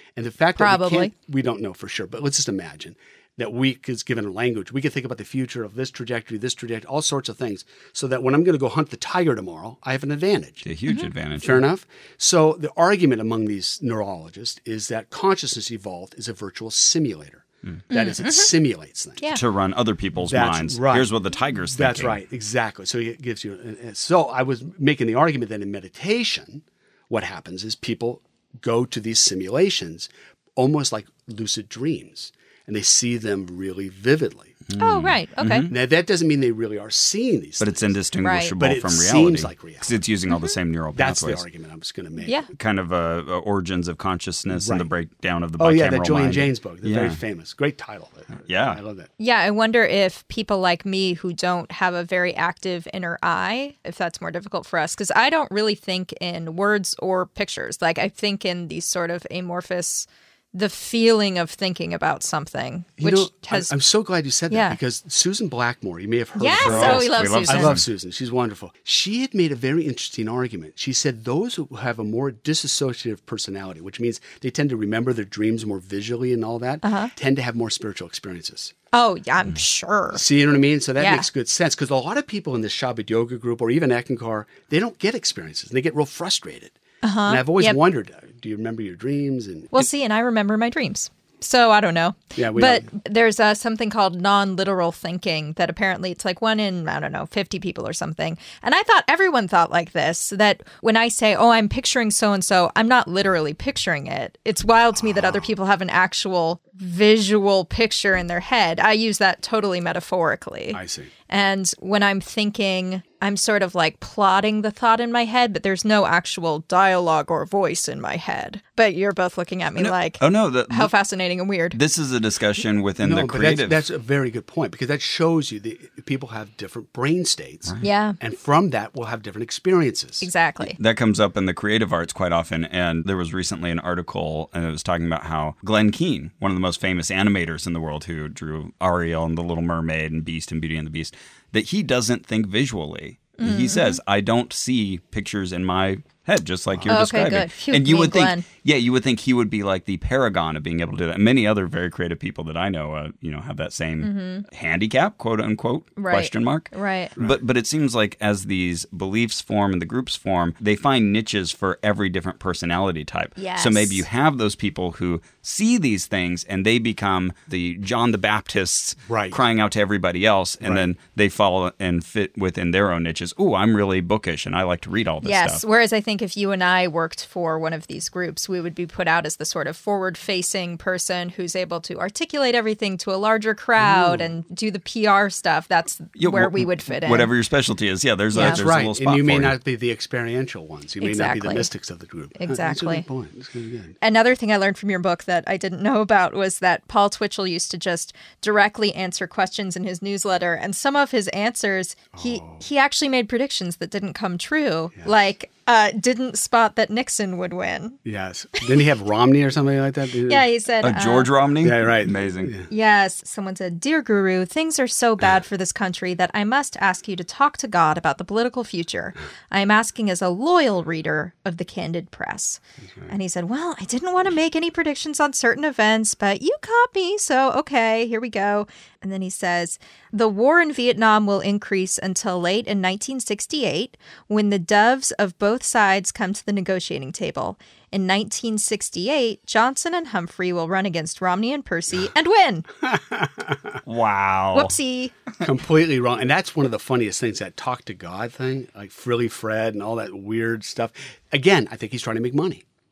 And the fact that we, Probably. can't- we don't know for sure, but let's just imagine that we, because given a language, we could think about the future of this trajectory, this trajectory, all sorts of things, so that when I'm going to go hunt the tiger tomorrow, I have an advantage. A huge advantage. Fair enough. So the argument among these neurologists is that consciousness evolved is a virtual simulator. Hmm. Mm-hmm. That is, it simulates things. Yeah. To run other people's That's minds. right. Here's what the tiger's thinking. That's right, exactly. So it gives you. and- and So I was making the argument that in meditation, what happens is people go to these simulations almost like lucid dreams, and they see them really vividly. Oh, right. Okay. Now that doesn't mean they really are seeing these, Mm-hmm. But things. it's indistinguishable But it from seems reality. like reality. Mm-hmm. 'Cause It's using all the same neural that's pathways. the argument I was going to make. Yeah. Kind of uh, uh, origins of consciousness and the Right. breakdown of the Oh yeah, bicameral that Julian mind. Jaynes book, the very Yeah. famous, great title. Yeah. I love that. Yeah, I wonder if people like me who don't have a very active inner eye, if that's more difficult for us, because I don't really think in words or pictures. Like I think in these sort of amorphous, the feeling of thinking about something, You which know, has I'm, I'm so glad you said that Yeah. because Susan Blackmore, you may have heard yes, of her. oh, we Yes, love we love Susan. I love Susan. She's wonderful. She had made a very interesting argument. She said those who have a more disassociative personality, which means they tend to remember their dreams more visually and all that, Uh-huh. tend to have more spiritual experiences. oh, yeah, Mm. I'm sure. See, you know what I mean? So that Yeah. makes good sense because a lot of people in the Shabad Yoga group or even Ekankar, they don't get experiences and they get real frustrated. Uh-huh. And I've always Yep. wondered, uh, do you remember your dreams? And Well, see, and I remember my dreams. So I don't know. Yeah, we but there's uh, something called non-literal thinking that apparently it's like one in I don't know 50 people or something. And I thought everyone thought like this that when I say oh I'm picturing so and so I'm not literally picturing it. It's wild to me that other people have an actual visual picture in their head. I use that totally metaphorically. I see. And when I'm thinking, I'm sort of like plotting the thought in my head, but there's no actual dialogue or voice in my head. But you're both looking at me like, Oh no, the, how fascinating and weird. this is a discussion within No, the but that's, creative. that's a very good point because that shows you that people have different brain states. yeah, And from that, we'll have different experiences. exactly. that comes up in the creative arts quite often. And there was recently an article, and it was talking about how Glenn Keane, one of the most famous animators in the world, who drew Ariel and The Little Mermaid and Beast and Beauty and the Beast, that he doesn't think visually. Mm-hmm. He says, "I don't see pictures in my head, just like you're Oh, Okay, describing." good. Phew, and you mean would think, Glenn. yeah, you would think he would be like the paragon of being able to do that. Many other very creative people that I know, uh, you know, have that same handicap, quote unquote, Mm-hmm. Right. question mark. Right. But but it seems like as these beliefs form and the groups form, they find niches for every different personality type. Yes. So maybe you have those people who see these things and they become the John the Baptists Right. crying out to everybody else and then they fall and fit within their own niches. Oh, I'm really bookish and I like to read all this Yes. stuff. Whereas I think if you and I worked for one of these groups, we would be put out as the sort of forward facing person who's able to articulate everything to a larger crowd and do the PR stuff. That's Yeah, where wh- we would fit in. Whatever your specialty is. Yeah, there's a Yeah. there's That's a right. little spot and you may for not be the experiential ones. You may not be Exactly. the mystics of the group. Huh, Exactly. That's a good point. That's really good. Another thing I learned from your book that I didn't know about was that Paul Twitchell used to just directly answer questions in his newsletter, and some of his answers he Oh. he actually made predictions that didn't come true, like uh, didn't spot that Nixon would win. Yes. Didn't he have Romney or something like that? Yeah, he said. A uh, George Romney? Yeah, right. Amazing. Yes, someone said, Dear Guru, things are so bad for this country that I must ask you to talk to God about the political future. I am asking as a loyal reader of the candid press. And he said, Well, I didn't want to make any predictions on certain events, but you caught me, so okay, here we go. And then he says, The war in Vietnam will increase until late in 1968 when the doves of both sides come to the negotiating table. In 1968, Johnson and Humphrey will run against Romney and Percy and win. Wow. Whoopsie. Completely wrong. And that's one of the funniest things that talk to God thing, like Frilly Fred and all that weird stuff. Again, I think he's trying to make money.